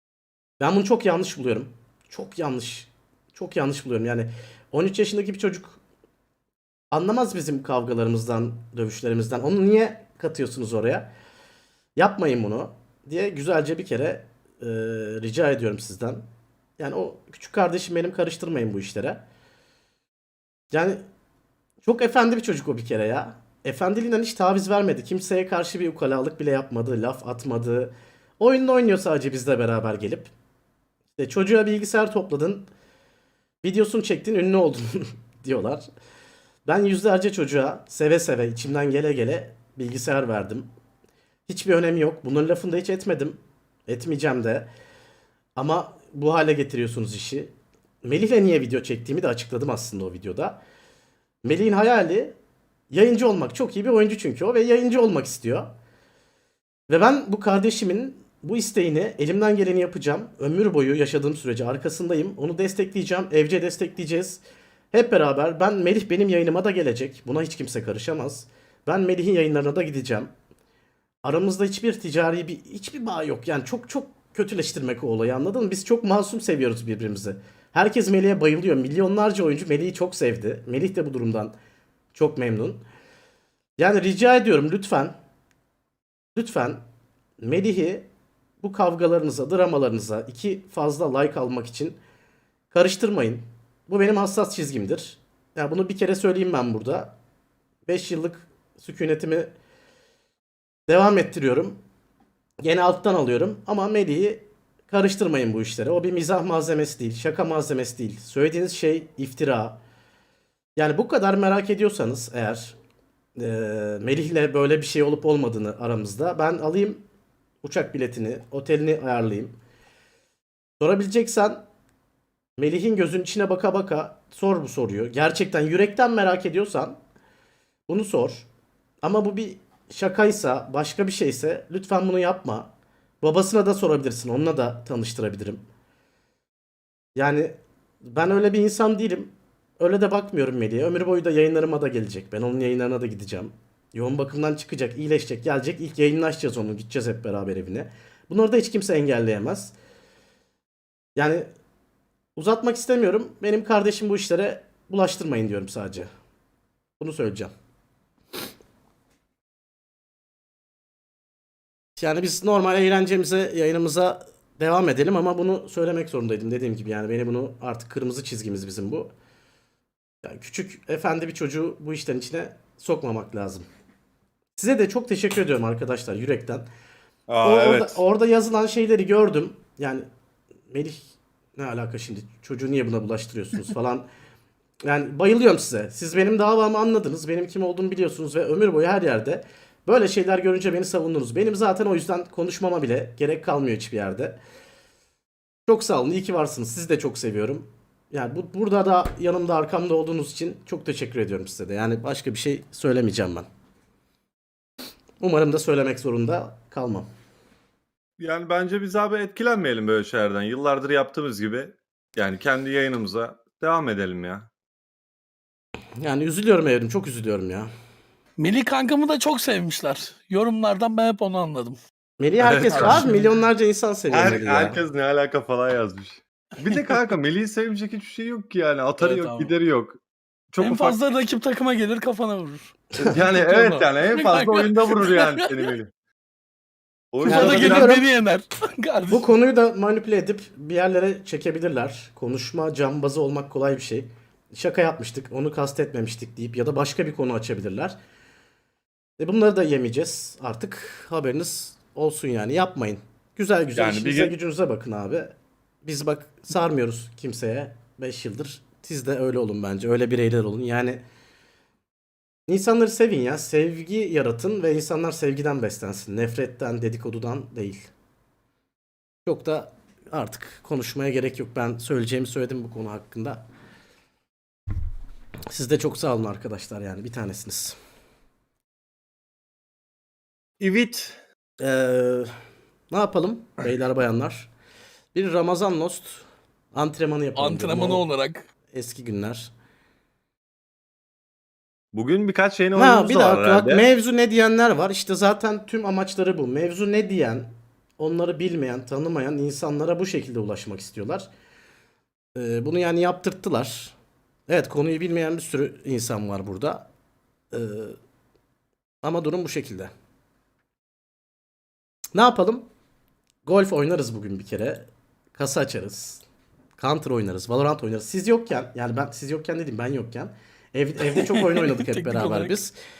Ben bunu çok yanlış buluyorum. Çok yanlış. Çok yanlış buluyorum. Yani 13 yaşındaki bir çocuk anlamaz bizim kavgalarımızdan, dövüşlerimizden. Onu niye katıyorsunuz oraya? Yapmayın bunu diye güzelce bir kere e, rica ediyorum sizden. Yani o küçük kardeşim benim karıştırmayın bu işlere. Yani çok efendi bir çocuk o bir kere ya. Efendiliğinden hiç taviz vermedi. Kimseye karşı bir ukalalık bile yapmadı. Laf atmadı. Oyununu oynuyor sadece bizle beraber gelip. İşte çocuğa bilgisayar topladın. Videosunu çektin ünlü oldun diyorlar. Ben yüzlerce çocuğa seve seve içimden gele gele bilgisayar verdim. Hiçbir önemi yok. Bunun lafını da hiç etmedim. Etmeyeceğim de. Ama bu hale getiriyorsunuz işi. Melih'le niye video çektiğimi de açıkladım aslında o videoda. Melih'in hayali yayıncı olmak. Çok iyi bir oyuncu çünkü o ve yayıncı olmak istiyor. Ve ben bu kardeşimin bu isteğini elimden geleni yapacağım. Ömür boyu yaşadığım sürece arkasındayım. Onu destekleyeceğim. Evce destekleyeceğiz. Hep beraber ben Melih benim yayınıma da gelecek. Buna hiç kimse karışamaz. Ben Melih'in yayınlarına da gideceğim. Aramızda hiçbir ticari bir hiçbir bağ yok. Yani çok çok kötüleştirmek o olayı anladın mı? Biz çok masum seviyoruz birbirimizi. Herkes Melih'e bayılıyor. Milyonlarca oyuncu Melih'i çok sevdi. Melih de bu durumdan çok memnun. Yani rica ediyorum lütfen lütfen Melih'i bu kavgalarınıza, dramalarınıza iki fazla like almak için karıştırmayın. Bu benim hassas çizgimdir. Ya bunu bir kere söyleyeyim ben burada. 5 yıllık sükunetimi devam ettiriyorum. Gene alttan alıyorum ama Melih'i karıştırmayın bu işlere. O bir mizah malzemesi değil, şaka malzemesi değil. Söylediğiniz şey iftira. Yani bu kadar merak ediyorsanız eğer e, Melih'le böyle bir şey olup olmadığını aramızda ben alayım uçak biletini, otelini ayarlayayım. Sorabileceksen Melih'in gözünün içine baka baka sor bu soruyu. Gerçekten yürekten merak ediyorsan bunu sor. Ama bu bir şakaysa, başka bir şeyse lütfen bunu yapma. Babasına da sorabilirsin. Onunla da tanıştırabilirim. Yani ben öyle bir insan değilim. Öyle de bakmıyorum Melih'e. Ömür boyu da yayınlarıma da gelecek. Ben onun yayınlarına da gideceğim. Yoğun bakımdan çıkacak, iyileşecek, gelecek. İlk yayınını açacağız onu. Gideceğiz hep beraber evine. Bunları da hiç kimse engelleyemez. Yani uzatmak istemiyorum. Benim kardeşim bu işlere bulaştırmayın diyorum sadece. Bunu söyleyeceğim. Yani biz normal eğlencemize, yayınımıza devam edelim ama bunu söylemek zorundaydım. Dediğim gibi yani beni bunu artık kırmızı çizgimiz bizim bu. Yani küçük efendi bir çocuğu bu işlerin içine sokmamak lazım. Size de çok teşekkür ediyorum arkadaşlar yürekten. Aa, O- evet. orada, orada yazılan şeyleri gördüm. Yani Melih ne alaka şimdi çocuğu niye buna bulaştırıyorsunuz falan. Yani bayılıyorum size. Siz benim davamı anladınız. Benim kim olduğumu biliyorsunuz ve ömür boyu her yerde böyle şeyler görünce beni savundunuz. Benim zaten o yüzden konuşmama bile gerek kalmıyor hiçbir yerde. Çok sağ olun. İyi ki varsınız. Sizi de çok seviyorum. Yani bu, burada da yanımda arkamda olduğunuz için çok teşekkür ediyorum size de. Yani başka bir şey söylemeyeceğim ben. Umarım da söylemek zorunda kalmam. Yani bence biz abi etkilenmeyelim böyle şeylerden. Yıllardır yaptığımız gibi yani kendi yayınımıza devam edelim ya. Yani üzülüyorum evrim. Çok üzülüyorum ya. Melih kankamı da çok sevmişler. Yorumlardan ben hep onu anladım. Melih herkes Evet, abi abi. milyonlarca insan seviyor Her, Melih'i ya. herkes ne alaka falan yazmış. Bir de kanka Melih'i sevmeyecek hiçbir şey yok ki yani. Atarı Evet, yok, tamam. gideri yok. Çok en ufak. fazla rakip takıma gelir kafana vurur. Yani evet yani en fazla oyunda vurur yani seni Melih. O Yani yüzden Kupada biliyorum. gelir beni yener. Bu konuyu da manipüle edip bir yerlere çekebilirler. Konuşma cambazı olmak kolay bir şey. Şaka yapmıştık, onu kastetmemiştik deyip ya da başka bir konu açabilirler. E bunları da yemeyeceğiz artık. Haberiniz olsun yani. Yapmayın. Güzel güzel Yani bir işinize gün- gücünüze bakın abi. Biz bak sarmıyoruz kimseye 5 yıldır. Siz de öyle olun bence. Öyle bireyler olun. Yani insanları sevin ya. Sevgi yaratın ve insanlar sevgiden beslensin. Nefretten, dedikodudan değil. Çok da artık konuşmaya gerek yok. Ben söyleyeceğimi söyledim bu konu hakkında. Siz de çok sağ olun arkadaşlar yani bir tanesiniz. Evet. Ee, ne yapalım beyler bayanlar? Bir Ramazan Lost antrenmanı yapalım. Antrenmanı olarak. Eski günler. Bugün birkaç şeyin Ha oyunumuz bir da var dakika bak herhalde. mevzu ne diyenler var. İşte zaten tüm amaçları bu. Mevzu ne diyen, onları bilmeyen, tanımayan insanlara bu şekilde ulaşmak istiyorlar. Ee, bunu yani yaptırttılar. Evet konuyu bilmeyen bir sürü insan var burada. Ee, ama durum bu şekilde. Ne yapalım? Golf oynarız bugün bir kere. Kasa açarız. Counter oynarız. Valorant oynarız. Siz yokken yani ben siz yokken dedim ben yokken. Ev, evde çok oyun oynadık hep beraber olarak. biz.